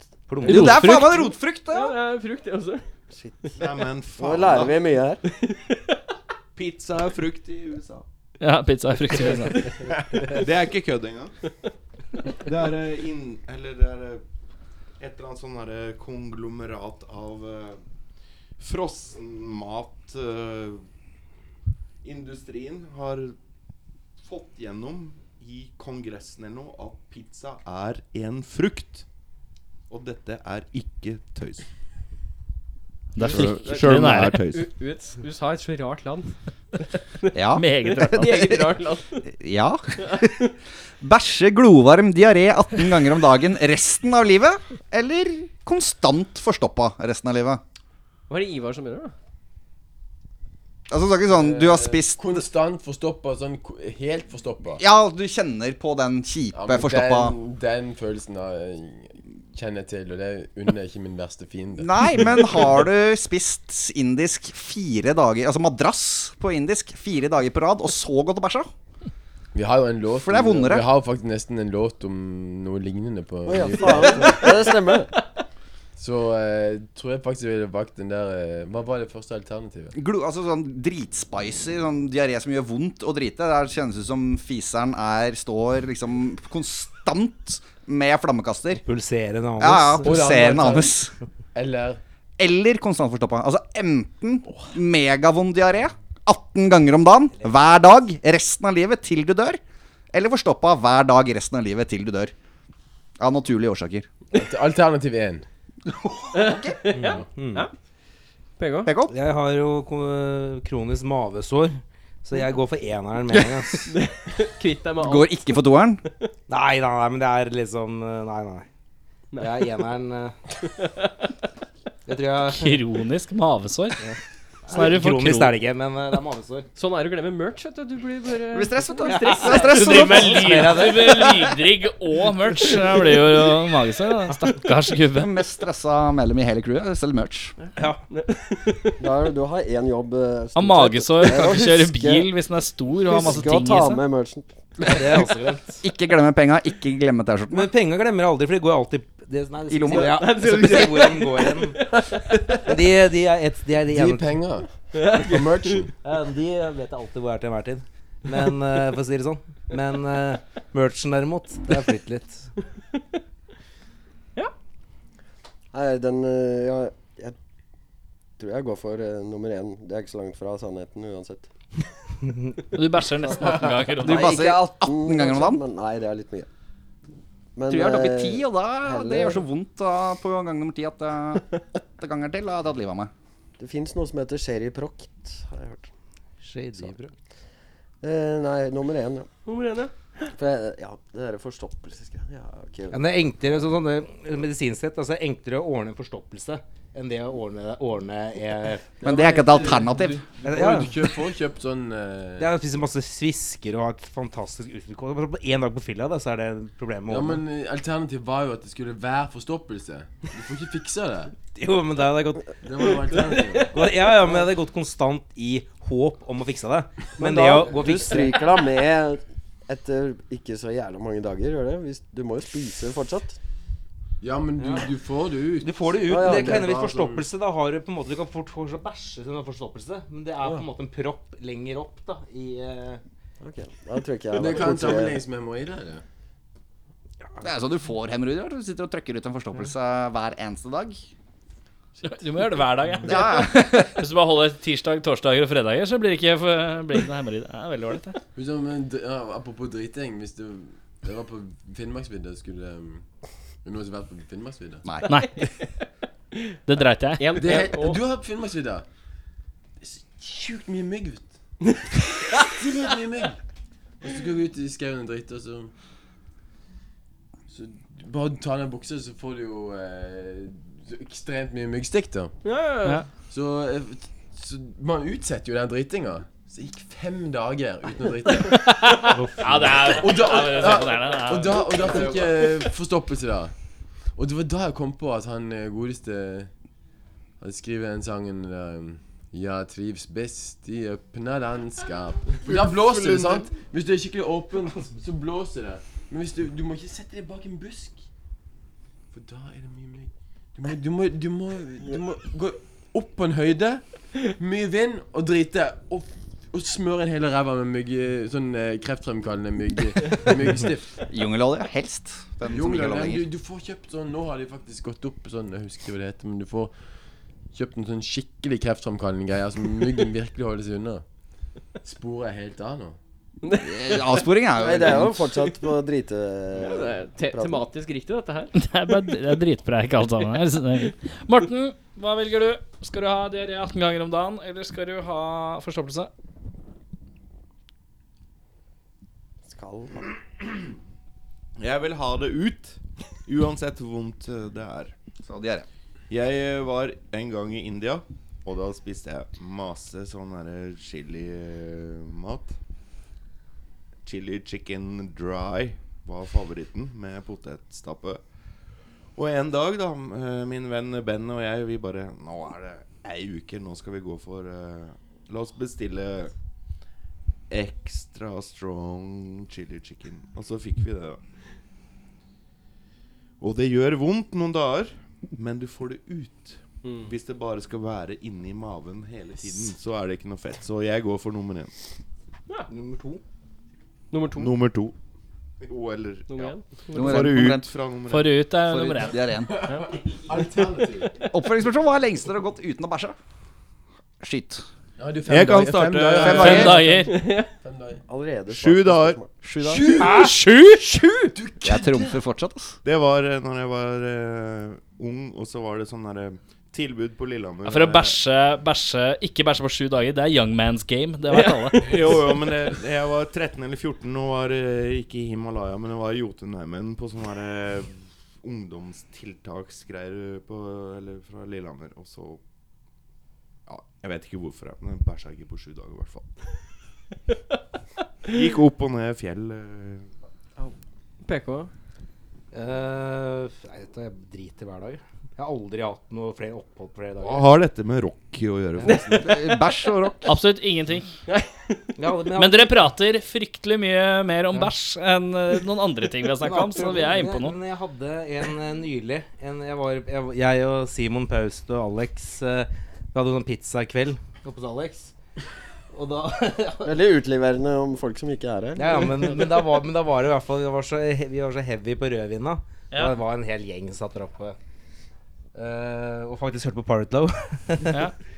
Jo, det er faen meg rotfrukt, det! Ja, det er frukt, det også. Nei, men Nå faen lærer vi mye her. Pizza er frukt i USA. Ja, pizza er frukt. grønnsak. Det er ikke kødd engang. Det er eh, inn... Eller det er eh, et eller annet sånn derre konglomerat av uh, frossenmat eh, Industrien har fått gjennom i Kongressen eller noe at pizza er en frukt. Og dette er ikke tøys. Det er fryktelig nære. tøys. U- US USA er et så rart land. Ja. Meget rart. Eget rart land. Ja. Bæsje glovarm diaré 18 ganger om dagen resten av livet? Eller konstant forstoppa resten av livet? Hva er det Ivar som gjør, da? Altså, det er ikke sånn du har spist Konstant forstoppa, sånn ko- helt forstoppa. Ja, du kjenner på den kjipe forstoppa Den, den følelsen har jeg kjenner jeg til, og det unner jeg ikke min verste fiende. Nei, men har du spist indisk fire dager Altså madrass på indisk fire dager på rad, og så gått og bæsja? Vi har jo en låt For det er om- vondere. Vi har faktisk nesten en låt om noe lignende på Å ja, faen. Ja, det stemmer. Så eh, tror jeg faktisk jeg ville valgt den der eh, Hva var det første alternativet? Glo, altså sånn dritspicy, sånn diaré som gjør vondt å drite. Det kjennes ut som fiseren er, står liksom konstant med flammekaster. Pulserende anus. Ja, ja, Og det andre pulserende er- anus. Eller Eller konstant forstoppa. Altså enten megavond diaré 18 ganger om dagen hver dag resten av livet til du dør, eller forstoppa hver dag resten av livet til du dør. Av naturlige årsaker. alternativ én. PK? PK? Jeg har jo ko- kronisk mavesår, så jeg går for eneren med en gang. ass. Kvitt deg med alt. Går ikke for toeren. Nei, nei, nei, men det er liksom eh, Nei, nei. Det er eneren eh. Det tror jeg Kronisk mavesår. Sånn er det for Kronisk kronisk. er det ikke, men eh, det er mavesår. Sånn er det å glemme merch, vet du. Du blir bare Det blir stress, vet du. Det er stress, Du så driver da- med lyd- med lyddrigg og merch. Det blir jo magesår. da. Stakkars gubbe. Mest stressa medlem i hele crewet. Selger merch. Da er, du har én jobb. eh, stort Har magesår, sett. kan ikke Det er kjøre å huske- bil hvis den er stor og har masse Huske å ting i ta seg. med merchen. Det er også glemt. Ikke glemme penga, ikke glemme T-skjorten. Men penga glemmer jeg aldri, for de går alltid det, nei, det I lomma. Ja, jeg skal ikke si hvor de går hen. Men De, de er et De, er de, Gi ene- penger på merchen. Ja, de vet jeg alltid hvor er til enhver tid. Men eh, For å si det sånn. Men uh, merchen, derimot, det har flyttet litt. Nei, den eh, ja, Jeg tror jeg går for eh, nummer én. Det er ikke så langt fra sannheten uansett. Og du bæsjer nesten 18 ganger. Du Og passer ikke 18 ganger om dagen. Men nei, det er litt mye. Men Tror jeg er oppe eh, i 10, og da, det heller- gjør så vondt da, på gang nummer 10 at eh, åtte ganger til har jeg tatt livet av meg. det fins noe som heter sherryprokt, har jeg hørt. Eh, nei, nummer én, ja. Nummer én, ja. For jeg, ja, det derre forstoppelsesgreia ja, ok. Ja, men det er enklere sånn, sånn det er medisinsk sett altså det er enklere å ordne en forstoppelse enn det å ordne, ordne eh, er, Men det er ikke et alternativ. ja, Du kjøper, får kjøpt sånn eh, Jeg spiser masse svisker og har et fantastisk uttrykk. Og bare På én dag på fylla, da, så er det problemet. Ja, over. men eh, Alternativet var jo at det skulle være forstoppelse. Du får ikke fiksa det. jo, men da hadde jeg gått, Det var jo alternativet. ja, ja, men jeg hadde gått konstant i håp om å fikse det. Men, da, det å gå og du fikse stryker da med etter ikke så jævla mange dager, gjør det? Hvis, du må jo spise fortsatt. Ja, men du, du får det ut. Du får det ut. Ja, ja, men det det- kan hende ved forstoppelse. Da har du på en måte Du kan fort fortsatt bæsje til du har forstoppelse, men det er på en måte en propp lenger opp, da, i eh, Ok, da tror jeg ikke jeg Det var kan borti- sammenlignes med hemoroider. det. Det er sånn du får hemoroider. Du sitter og trykker ut en forstoppelse hver eneste dag. Du må gjøre det hver dag. Ja. Ja, Hvis du bare holder tirsdag, torsdager og fredager, så blir det ikke, blir det ikke noe hemoroider. Det er veldig ålreit, det. Hvis du- men d- ja, ah, Apropos driting. Hvis du det var på Finnmarksvidda, skulle um, Er det noen som har vært på Finnmarksvidda? Nei. Nei. Det dreit jeg i. En, Det en, er, og du har vært på Finnmarksvidda? Det er så sjukt mye mygg, vet du. Sjukt mye mygg. Og så går du ut i skauen og driter, og så Så bare ta av deg buksa, så får du jo eh, så ekstremt mye myggstikk, da. ja, ja, ja. Så, eh, så man utsetter jo den dritinga. Så det gikk fem dager uten å drite. Ja, det er, Og da, ja, det er så moderne, det er- og da, og da fikk jeg forstoppelse, da. Og det var da jeg kom på at han eh, godeste Han skriver den sangen der um, Jeg trivs best i åpne landskap. For da blåser det, sant? Hvis du er skikkelig åpen, så blåser det. Men hvis du, du må ikke sette deg bak en busk. For da er det mye mygg. Du må, du, må, du, må, du må gå opp på en høyde, mye vind, og drite. Og, og smøre en hele ræva med mygg, sånn eh, kreftfremkallende mygg, myggstift. Jungelolje, helst. Den som ikke Jungler, er lov men lenger. du, du får kjøpt sånn Nå har de faktisk gått opp sånn Jeg husker ikke hva det heter, men du får kjøpt en sånn skikkelig kreftframkallende greie som myggen virkelig holder seg unna. Sporer jeg helt av nå? Eh, Avsporing er jo Nei, det er jo fortsatt på drite... Det er te Praten. tematisk riktig, dette her. det er, bare, det er dritpreik, alt sammen. her, så det er fint. Morten, hva velger du? Skal du ha diaré 18 ganger om dagen, eller skal du ha forstoppelse? skal Jeg vil ha det ut, uansett hvor vondt eh, det er. Så de er det. Jeg eh, var en gang i India, og da spiste jeg masse sånn derre chilimat. Chili chicken dry var favoritten, med potetstappe. Og en dag, da, m- eh, min venn Ben og jeg, vi bare Nå er det ei uke, nå skal vi gå for eh, La oss bestille Extra strong chili chicken. Og så fikk vi det. da Og det gjør vondt noen dager, men du får det ut. Hvis det bare skal være inni maven hele tiden, så er det ikke noe fett. Så jeg går for nummer én. Nummer to. Nummer to. Nummer to. Jo, eller Nummer ja. én. Nummer For én, nummer én. ut fra nummer én. Forut er Forut. eh, nummer én. De er én. Alternativ. Oppfølgingsspørsmål. Hva er lengst dere har gått uten å bæsje? Skyt. Ja, du, Jeg kan dager- starte- Fem dager. Fem Fem dager. dager. Fem dager. allerede Sju dager. Sju dager. Jeg trumfer fortsatt, ass. Det var eh, når jeg var eh, ung, og så var det sånn derre tilbud på Lillehammer. Ja, for å Eh, bæsje, bæsje Ikke bæsje på sju dager, det er young man's game. Det vet alle. Jo, jo, men det, jeg var 13 eller 14 og var eh, ikke i Himalaya, men jeg var i Jotunheimen på sånn her eh, ungdomstiltaksgreier på, eller fra Lillehammer. Og så Ja, jeg vet ikke hvorfor, jeg, men jeg bæsja ikke på sju dager, i hvert fall. Gikk opp og ned fjell. eh. PK. Eh, nei, dette jeg driter hver dag. Jeg har aldri hatt noe flere opphold på flere Hva dager. har dette med Rocky å gjøre? forresten? Bæsj og rock. Absolutt ingenting. Jeg har aldri- Men dere prater fryktelig mye mer om bæsj enn eh, noen andre ting vi har snakka om, så vi er inne på noe. Men jeg hadde en eh, nylig en, jeg, var, jeg, jeg og Simon Paust og Alex eh, Vi hadde sånn pizzakveld oppe hos Alex. Og da Veldig utleverende om folk som ikke er her. Ja, ja men, men, da var, men da var det i hvert fall Vi var så, he- vi var så heavy på rødvin da. Ja. Det var en hel gjeng som satt der oppe. Eh, og faktisk hørte på Pirate Low. Ja.